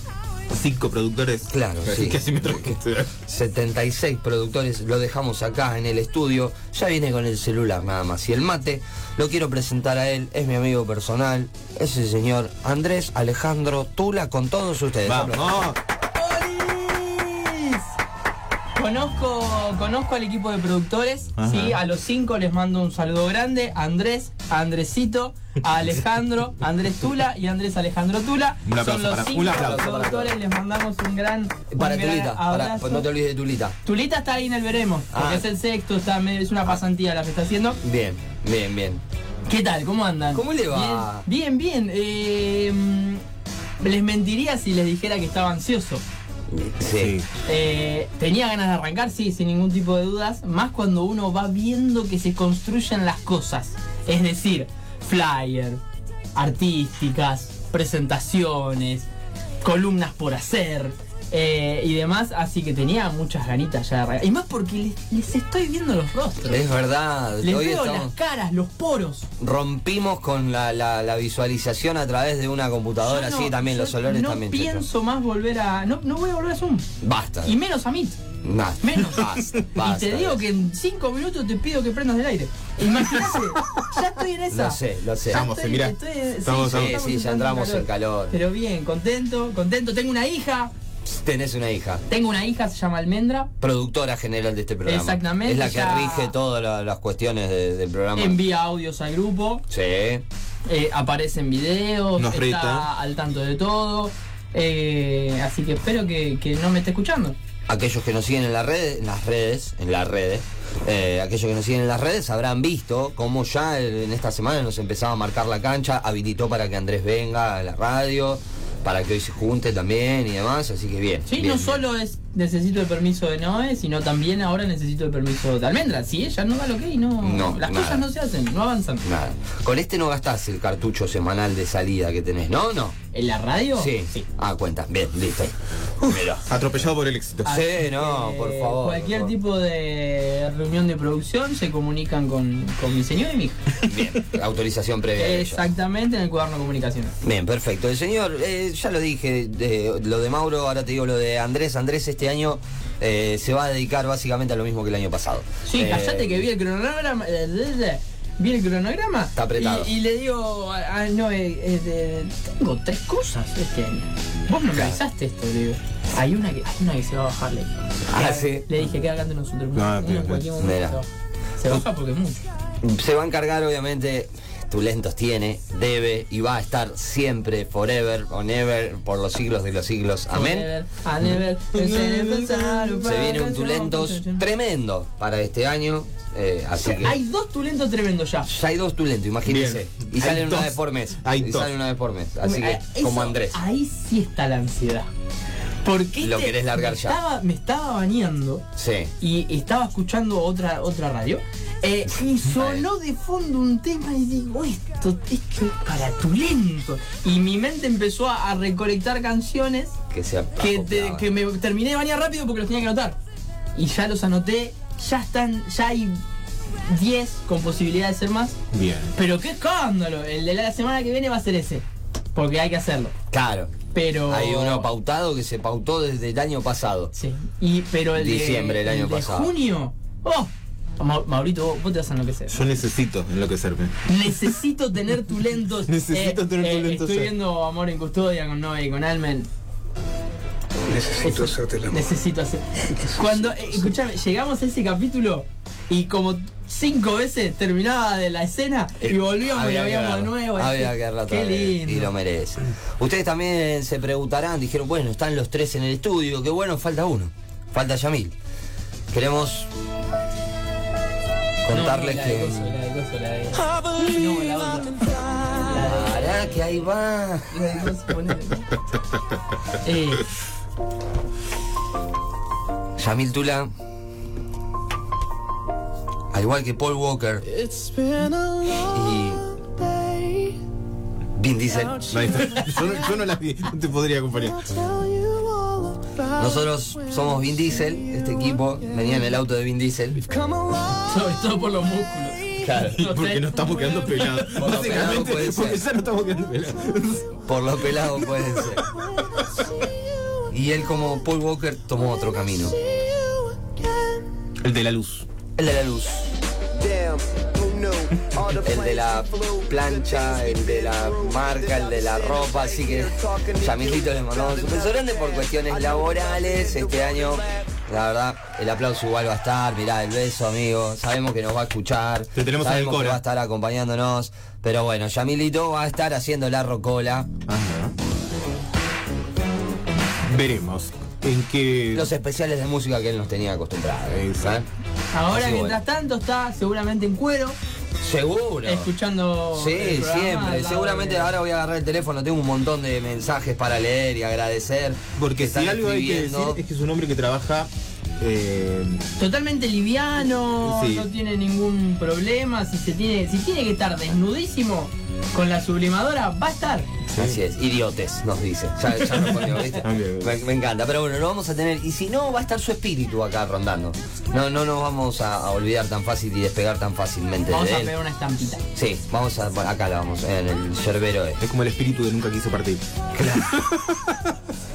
Cinco productores. Claro, sí. Casi me este. trajiste. 76 productores, lo dejamos acá en el estudio, ya viene con el celular nada más. Y el mate, lo quiero presentar a él, es mi amigo personal, es el señor Andrés Alejandro Tula con todos ustedes. Vamos. ¡Olis! Conozco, conozco al equipo de productores, Ajá. ¿sí? a los cinco les mando un saludo grande, a Andrés, a Andresito, a Alejandro, a Andrés Tula y a Andrés Alejandro Tula. Un aplauso Son los para- cinco un aplauso para- productores, les mandamos un gran, un Para gran Tulita, para, pues, abrazo. no te olvides de Tulita. Tulita está ahí en el veremos, porque Ah. es el sexto, está, medio- es una pasantía la que está haciendo. Bien, bien, bien. ¿Qué tal? ¿Cómo andan? ¿Cómo le va? Bien, bien. bien. Eh, mm, les mentiría si les dijera que estaba ansioso. Sí. Eh, tenía ganas de arrancar, sí, sin ningún tipo de dudas, más cuando uno va viendo que se construyen las cosas. Es decir, flyer, artísticas, presentaciones, columnas por hacer eh, y demás, así que tenía muchas ganitas ya de arrancar. Y más porque les, les estoy viendo los rostros. Es verdad. Les Eh, Hoy veo estamos, las caras, los poros. rompimos con la, la- la visualización a través de una computadora. Yo no- sí, también, yo los olores no también. Checho. pienso más volver a. No, no voy a volver a Zoom. Basta. Y menos a Meet. Basta. Menos. Basta, Y basta. te digo que en 5 minutos te pido que prendas el aire. Imagínate, ya estoy en esa. Lo sé, lo sé. Estamos, Estoy- mirá. estoy- sí, Estamos- Sí, sí, ya entramos en calor. Pero bien, contento, contento. Tengo una hija. Tenés una hija. Tengo una hija, se llama Almendra. Productora general de este programa. Exactamente, Es la que ya- rige todas la- las cuestiones de- del programa. Envía audios al grupo. Sí. eh, aparecen videos. Nos está reta. al tanto de todo. eh, así que espero que, que no me esté escuchando. Aquellos que nos siguen en las redes, en las redes, en las redes, eh, aquellos que nos siguen en las redes habrán visto cómo ya el- en esta semana nos empezaba a marcar la cancha, habilitó para que Andrés venga a la radio, para que hoy se junte también y demás, así que bien. Sí, bien, no bien. solo es necesito el permiso de Noé, sino también ahora necesito el permiso de Almendra. Si ella no da lo que hay, no, No, las nada. cosas no se hacen, no avanzan. Nada. Con este no gastás el cartucho semanal de salida que tenés, ¿no? No. ¿En la radio? Sí. Ah, cuenta. Bien, listo. Mira. Atropellado por el éxito. Ah, Sí, no, que por favor, Cualquier por favor. tipo de reunión de producción se comunican con, con mi señor y mi hija. Bien. Autorización previa. de ella. Exactamente en el cuaderno de comunicaciones. Bien, perfecto. El señor, eh, ya lo dije, de- lo de Mauro, ahora te digo lo de Andrés. Andrés este año eh, se va a dedicar básicamente a lo mismo que el año pasado. Sí, Eh, callate que vi el cronograma. eh, de- de- Vi el cronograma. Está apretado. Y, y le digo, ah, no, eh, eh, de- tengo tres cosas este año. Vos no me avisaste esto, le digo. Hay una que, hay una que se va a bajar, le digo. Ah, Eh, sí. Le dije, queda acá entre nosotros. Ah, uno bien, en cualquier bien. momento. Se baja porque es mucho. Se va a encargar, obviamente, Tulentos tiene, debe y va a estar siempre, forever, on ever, por los siglos de los siglos. Amén. A never, a never, Se viene un Tulentos tremendo para este año. eh, así que. Hay dos tulentos tremendos ya. Ya hay dos Tulentos, imagínense. Bien. Y Hay salen una dos. vez por mes. Hay y dos. salen una vez por mes. Así Hombre, que, Eh, eso- ah. como Andrés. Ahí sí está la ansiedad. Porque este Lo querés largar me ya. Estaba, me estaba bañando Sí. y estaba escuchando otra, otra radio. eh, y sonó de fondo un tema y digo, esto es que es para Tulento. Y mi mente empezó a, a recolectar canciones Que sea. que, te- que me terminé de bañar rápido porque los tenía que anotar. Y ya los anoté, ya están, ya hay 10 con posibilidad de ser más. Bien. Pero qué escándalo, el de la semana que viene va a ser ese. Porque hay que hacerlo. Claro. Pero. Hay uno pautado que se pautó desde el año pasado. Sí. Y, pero el de- Diciembre del el año de pasado. junio. ¡Oh! Ma- Maurito, vos, vos te vas a enloquecer. Yo necesito enloquecerme. Necesito tener tu lentos. Necesito tener tu lentos, Estoy sí. viendo Amor en Custodia con Noé y con Almen. Necesito hacerte el amor. Necesito hacer. Cuando, eh, escuchame, llegamos a ese capítulo y como cinco veces terminaba de la escena y volvíamos y la Eh, que veíamos de verlo. nuevo. Había que verla otra Qué vez, Y lo lindo. merece. Ustedes también se preguntarán, dijeron, bueno, están los tres en el estudio, qué bueno, falta uno. Falta Yamil. Queremos contarles No, no, la de que. coso, la de coso, la de- No, la otra. La de- Pará, que ahí va. la de coso, ponele. Eh, Yamil Tula. Al igual que Paul Walker y. Vin Diesel. No hay- yo, no, yo no la vi, no te podría acompañar. Nosotros somos Vin Diesel, este equipo venía en el auto de Vin Diesel. sobre todo por los músculos. Y porque no estamos quedando pelados. Por lo pelado Básicamente, puede ser. porque ya no estamos quedando pelados. Por lo pelado pueden ser. Y él como Paul Walker tomó otro camino. El de la luz. El de la luz, el de la plancha, el de la marca, el de la ropa, así que Yamilito les mandamos un beso grande por cuestiones laborales. Este año La verdad, el aplauso igual va a estar, mirá, el beso, amigo. Sabemos que nos va a escuchar. Te tenemos en el sabemos que cora. va a estar acompañándonos. Pero bueno, Yamilito va a estar haciendo la rocola. Ajá. Veremos en qué. Los especiales de música que él nos tenía acostumbrados. ¿eh? Exacto. Ahora, Así que mientras tanto, está seguramente en cuero, Seguro. escuchando. el Sí, programa al siempre. lado Seguramente de- ahora voy a agarrar el teléfono. Tengo un montón de mensajes para leer y agradecer. que Porque si están algo hay que decir escribiendo. es que es un hombre que trabaja. eh, Totalmente liviano, Sí. no tiene ningún problema. Si se tiene, si tiene que estar desnudísimo con la sublimadora, va a estar. Así es, idiotes, nos dice. Ya, ya respondió, ¿viste? Ok. me, me encanta, pero bueno, lo vamos a tener. Y si no, va a estar su espíritu acá rondando. No, no nos vamos a, a olvidar tan fácil y despegar tan fácilmente Vamos de a él. pegar una estampita. Sí, vamos a. bueno, acá la vamos, en el cerbero este. es como el espíritu que nunca quiso partir.